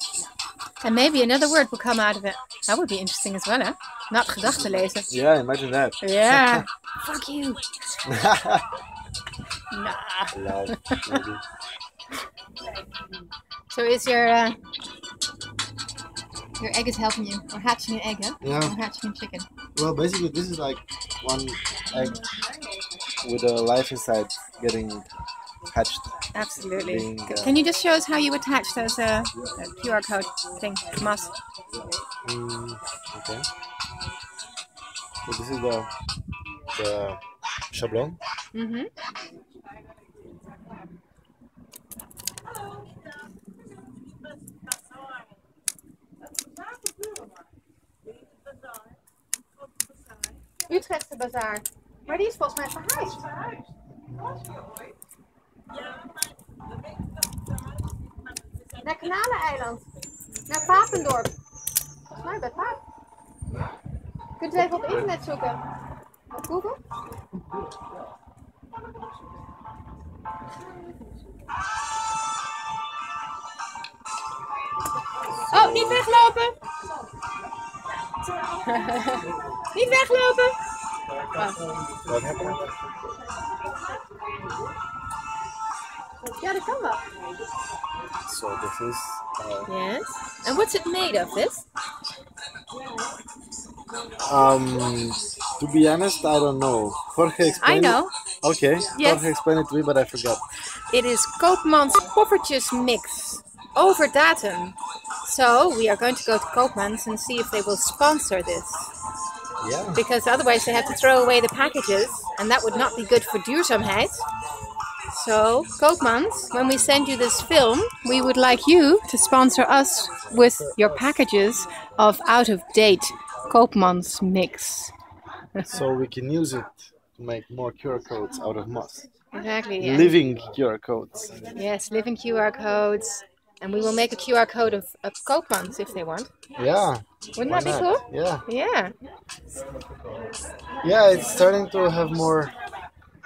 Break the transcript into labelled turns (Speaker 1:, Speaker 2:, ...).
Speaker 1: And maybe another word will come out of it. That would be interesting as well, hè? Not gedachten lezen.
Speaker 2: Yeah, imagine that.
Speaker 1: Yeah. Fuck you. Nah.
Speaker 2: Love.
Speaker 1: So is your uh, your egg is helping you, or hatching an egg, huh?
Speaker 2: Yeah.
Speaker 1: Or hatching a chicken.
Speaker 2: Well, basically, this is like one egg with a life inside getting hatched.
Speaker 1: Absolutely.
Speaker 2: Being, uh,
Speaker 1: Can you just show us how you attach those uh, uh, QR code thing? Must.
Speaker 2: Mm, okay. So this is the the sjabloon.
Speaker 1: Mm-hmm. Utrechtse bazaar. Maar die is volgens mij verhuisd. Naar Kanaleneiland. Naar Papendorp. Volgens mij bij Paap. Kunt u even op internet zoeken. Op Google? Oh, niet weglopen! niet weglopen!
Speaker 2: What happened?
Speaker 1: Ja, dat kan.
Speaker 2: So this is uh,
Speaker 1: Yes. And what's it made of, this?
Speaker 2: um to be honest, I don't know. Jorge
Speaker 1: I know.
Speaker 2: It. Okay.
Speaker 1: Yes.
Speaker 2: Jorge explained it to me, but I forgot.
Speaker 1: It is Koopmans poffertjes mix over datum. So we are going to go to Koopmans and see if they will sponsor this.
Speaker 2: Yeah.
Speaker 1: Because otherwise they have to throw away the packages and that would not be good for duurzaamheid. So Koopmans, when we send you this film, we would like you to sponsor us with your packages of out of date Koopmans mix.
Speaker 2: So we can use it to make more QR codes out of moss.
Speaker 1: Exactly. Yeah.
Speaker 2: Living QR codes.
Speaker 1: Yes, living QR codes. And we will make a QR code of, of Koopmans if they want.
Speaker 2: Yeah.
Speaker 1: Wouldn't that be
Speaker 2: not?
Speaker 1: cool?
Speaker 2: Yeah.
Speaker 1: Yeah.
Speaker 2: Yeah, it's starting to have more